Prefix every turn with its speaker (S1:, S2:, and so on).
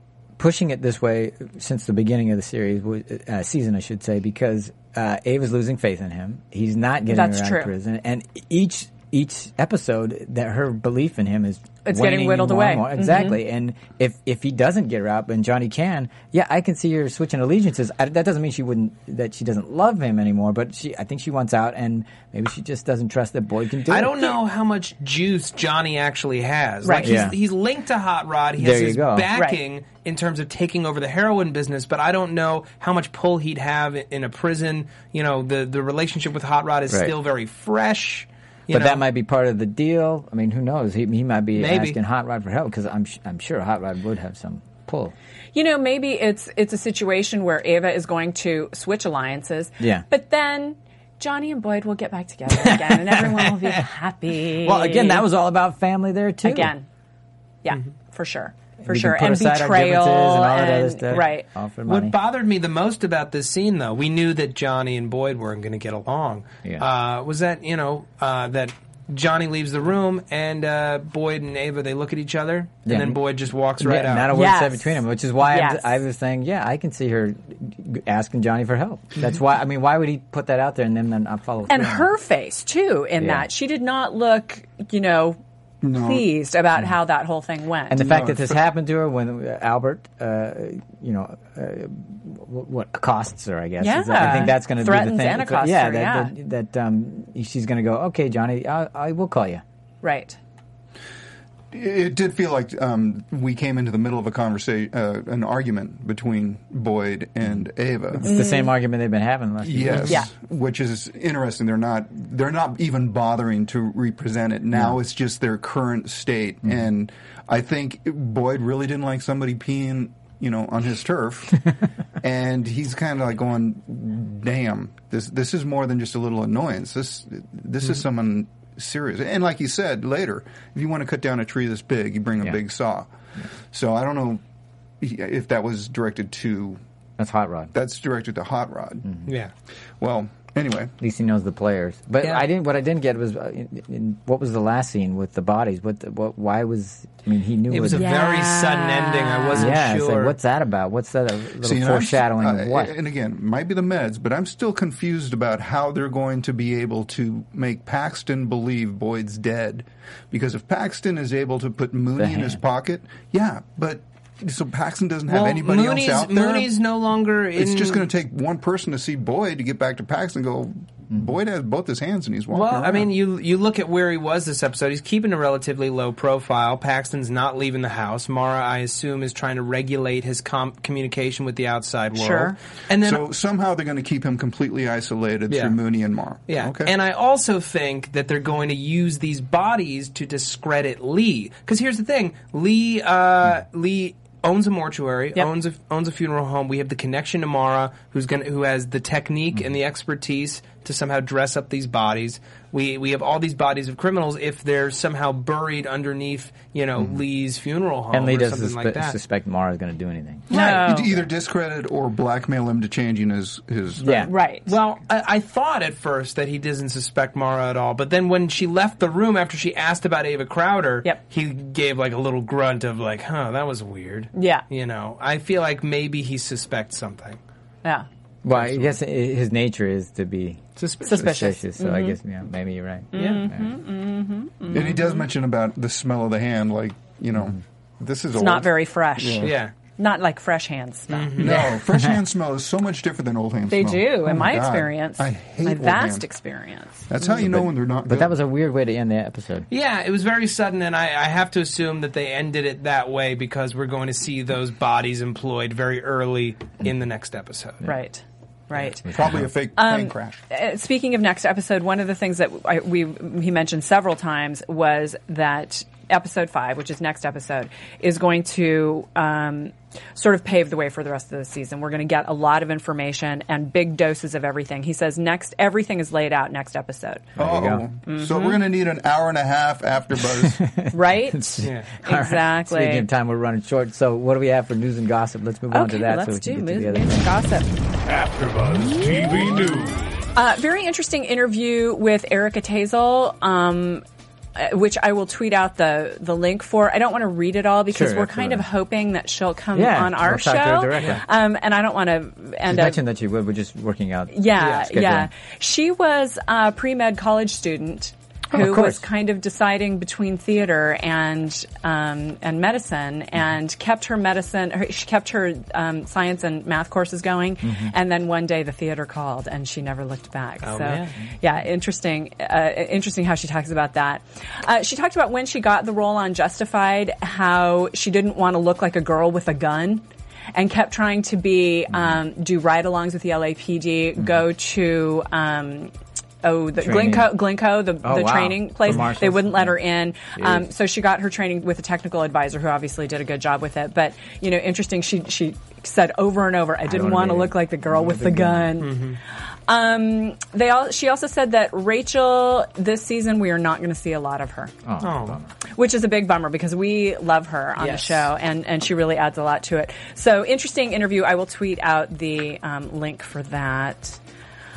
S1: pushing it this way since the beginning of the series, uh, season, I should say, because uh, Ava's losing faith in him. He's not getting
S2: That's
S1: her out
S2: true.
S1: of prison, and each each episode that her belief in him is
S2: It's getting
S1: waning
S2: whittled
S1: more and
S2: away.
S1: more. Exactly, mm-hmm. and if if he doesn't get her out, and Johnny can, yeah, I can see her switching allegiances. I, that doesn't mean she wouldn't that she doesn't love him anymore, but she I think she wants out, and maybe she just doesn't trust that Boyd can do it.
S3: I don't know how much juice Johnny actually has.
S2: Right.
S3: Like he's,
S1: Yeah.
S3: he's linked to Hot Rod. He
S1: There
S3: has
S1: you
S3: his
S1: go.
S3: backing in terms of taking over the heroin business, but I don't know how much pull he'd have in a prison. You know, the the relationship with Hot Rod is
S1: Right.
S3: still very fresh.
S1: But
S3: know?
S1: that might be part of the deal. I mean, who knows? He, he might be
S3: Maybe.
S1: asking Hot Rod for help because I'm sh- I'm sure Hot Rod would have some pull.
S2: You know, maybe it's it's a situation where Ava is going to switch alliances.
S1: Yeah.
S2: But then Johnny and Boyd will get back together again, and everyone will be happy.
S1: Well, again, that was all about family there too.
S2: again. Yeah, mm-hmm. for sure, for
S1: We
S2: sure, and betrayal
S1: differences and all that other
S2: and- right.
S1: All for money.
S3: What bothered me the most about this scene, though, we knew that Johnny and Boyd weren't going to get along.
S1: Yeah.
S3: Uh, was that you know uh, that Johnny leaves the room and uh, Boyd and Ava they look at each other
S1: Yeah.
S3: and then Boyd just walks right
S1: Yeah,
S3: out.
S1: Not a word
S2: Yes.
S1: said between them, which is why
S2: Yes.
S1: I, I was saying, yeah, I can see her asking Johnny for help. That's why. I mean, why would he put that out there and then then not follow?
S2: and
S1: through on
S2: her face too in
S1: Yeah.
S2: that she did not look, you know, pleased about how that whole thing went.
S1: And the fact
S4: No,
S1: that this
S4: for-
S1: happened to her when uh, Albert, uh, you know, uh, what, what accosts her, I guess. is that- I think that's going to be the thing.
S2: and accosts
S1: yeah,
S2: her,
S1: that,
S2: yeah.
S1: that, that um, she's going to go, okay, Johnny, I, I will call you.
S2: right.
S4: It did feel like um, we came into the middle of a conversation, uh, an argument between Boyd and Ava.
S1: It's the same argument they've been having the last few
S4: Yes,
S1: years.
S2: Yeah.
S4: which is interesting. They're not they're not even bothering to represent it now. It's just their current state, and I think Boyd really didn't like somebody peeing, you know, on his turf, and he's kind of like going, "Damn, this this is more than just a little annoyance. This this is someone serious." And like you said later, if you want to cut down a tree this big, you bring a
S1: Yeah.
S4: big saw. So I don't know if that was directed to
S1: That's Hot Rod.
S4: that's directed to Hot Rod. Mm-hmm.
S3: Yeah.
S4: Well, anyway,
S1: At least he knows the players. But
S3: Yeah.
S1: I didn't. What I didn't get was uh, in, in, what was the last scene with the bodies? What? The, what? Why was? I mean, he knew
S3: It was a
S1: what-
S3: very sudden ending. I wasn't
S1: yeah.
S3: Sure.
S1: like, what's that about? What's that? A little
S4: See, and I'm-
S1: foreshadowing
S4: uh,
S1: of what?
S4: And again, might be the meds, but I'm still confused about how they're going to be able to make Paxton believe Boyd's dead. Because if Paxton is able to put Mooney in his pocket, yeah, but so Paxton doesn't have
S3: well,
S4: anybody
S3: Mooney's,
S4: else out there.
S3: Mooney's no longer in.
S4: it's just going to take one person to see Boyd to get back to Paxton. and Go, Boyd has both his hands and he's walking.
S3: Well,
S4: around.
S3: I mean, you you look at where he was this episode. He's keeping a relatively low profile. Paxton's not leaving the house. Mara, I assume, is trying to regulate his com- communication with the outside world.
S2: Sure.
S3: And then
S4: so somehow they're going to keep him completely isolated
S3: Yeah.
S4: through Mooney and Mara.
S3: Yeah,
S4: Okay.
S3: and I also think that they're going to use these bodies to discredit Lee. Because here's the thing: Lee, uh, Lee owns a mortuary,
S2: Yep.
S3: owns a owns a funeral home. We have the connection to Mara, who's going who has the technique mm-hmm. and the expertise to somehow dress up these bodies. We we have all these bodies of criminals if they're somehow buried underneath, you know, mm-hmm. Lee's funeral home
S1: and Lee
S3: or
S1: doesn't
S3: something
S1: suspe-
S3: like that.
S1: suspect Mara's going to do anything.
S2: No.
S4: You'd either discredit or blackmail him to changing his his.
S1: Yeah.
S2: Right.
S3: Well, I, I thought at first that he doesn't suspect Mara at all, but then when she left the room after she asked about Ava Crowder,
S2: Yep.
S3: he gave like a little grunt of like, "Huh, that was weird."
S2: Yeah.
S3: You know, I feel like maybe he suspects something.
S2: Yeah.
S1: Well, I guess his nature is to be
S3: Suspicious.
S2: Suspicious.
S1: suspicious. So I mm-hmm. guess yeah, maybe you're right.
S3: Mm-hmm, yeah.
S4: Mm-hmm, and he does mention about the smell of the hand, like you know, this is
S2: It's
S4: old.
S2: not very fresh.
S3: Yeah.
S2: Not like fresh hands smell.
S4: No, fresh hand smell is so much different than old hand
S2: They
S4: smell.
S2: They do,
S4: Oh
S2: in my
S4: God.
S2: experience.
S4: I hate
S2: my
S4: old
S2: vast
S4: hand.
S2: experience.
S4: That's how you mm. know when they're not.
S1: But
S4: good.
S1: that was a weird way to end the episode.
S3: Yeah, it was very sudden, and I, I have to assume that they ended it that way because we're going to see those bodies employed very early in the next episode.
S2: Right. Right.
S4: probably a fake
S2: Um,
S4: plane crash.
S2: Uh, speaking of next episode, one of the things that I, we he mentioned several times was that episode five, which is next episode, is going to um, sort of pave the way for the rest of the season. We're going to get a lot of information and big doses of everything. He says next everything is laid out next episode,
S4: Oh,
S2: Mm-hmm.
S4: so we're going to need an hour and a half after Buzz.
S2: right?
S3: Yeah.
S2: exactly.
S1: Speaking of time, we're running short. So what do we have for news and gossip? Let's move on to that.
S2: let's
S1: so we
S2: do
S1: can get to
S2: news,
S1: the other
S2: news and gossip.
S5: After Buzz TV News.
S2: Uh, very interesting interview with Erica Tazel. Um, which I will tweet out the the link for. I don't want to read it all because
S1: Sure,
S2: we're kind of hoping that she'll come
S1: Yeah,
S2: on our
S1: we'll talk her
S2: show. Um, and I don't want to end up.
S1: mentioned that you would. We're just working out.
S2: Yeah,
S1: schedule.
S2: yeah. She was a pre med college student who
S1: course.
S2: was kind of deciding between theater and um, and medicine,
S1: Mm-hmm.
S2: and kept her medicine. Her, she kept her um, science and math courses going,
S1: Mm-hmm.
S2: and then one day the theater called, and she never looked back.
S3: Oh,
S2: so,
S3: man.
S2: yeah, interesting. Uh, interesting how she talks about that. Uh, she talked about when she got the role on Justified, how she didn't want to look like a girl with a gun and kept trying to be um, do ride-alongs with the LAPD, go to. Um, Oh, the
S1: Training.
S2: Glynco, Glynco, the,
S1: Oh,
S2: the
S1: wow.
S2: training place.
S1: marshals?
S2: They wouldn't let her in, um, so she got her training with a technical advisor who obviously did a good job with it. But you know, interesting. She she said over and over, "I didn't
S1: wanna
S2: want to look like the girl with the gun."
S1: Mm-hmm.
S2: Um, they all. She also said that Rachel this season we are not going to see a lot of her
S3: Oh.
S2: which is a big bummer because we love her on
S3: Yes.
S2: the show and, and she really adds a lot to it. So interesting interview. I will tweet out the um, link for that.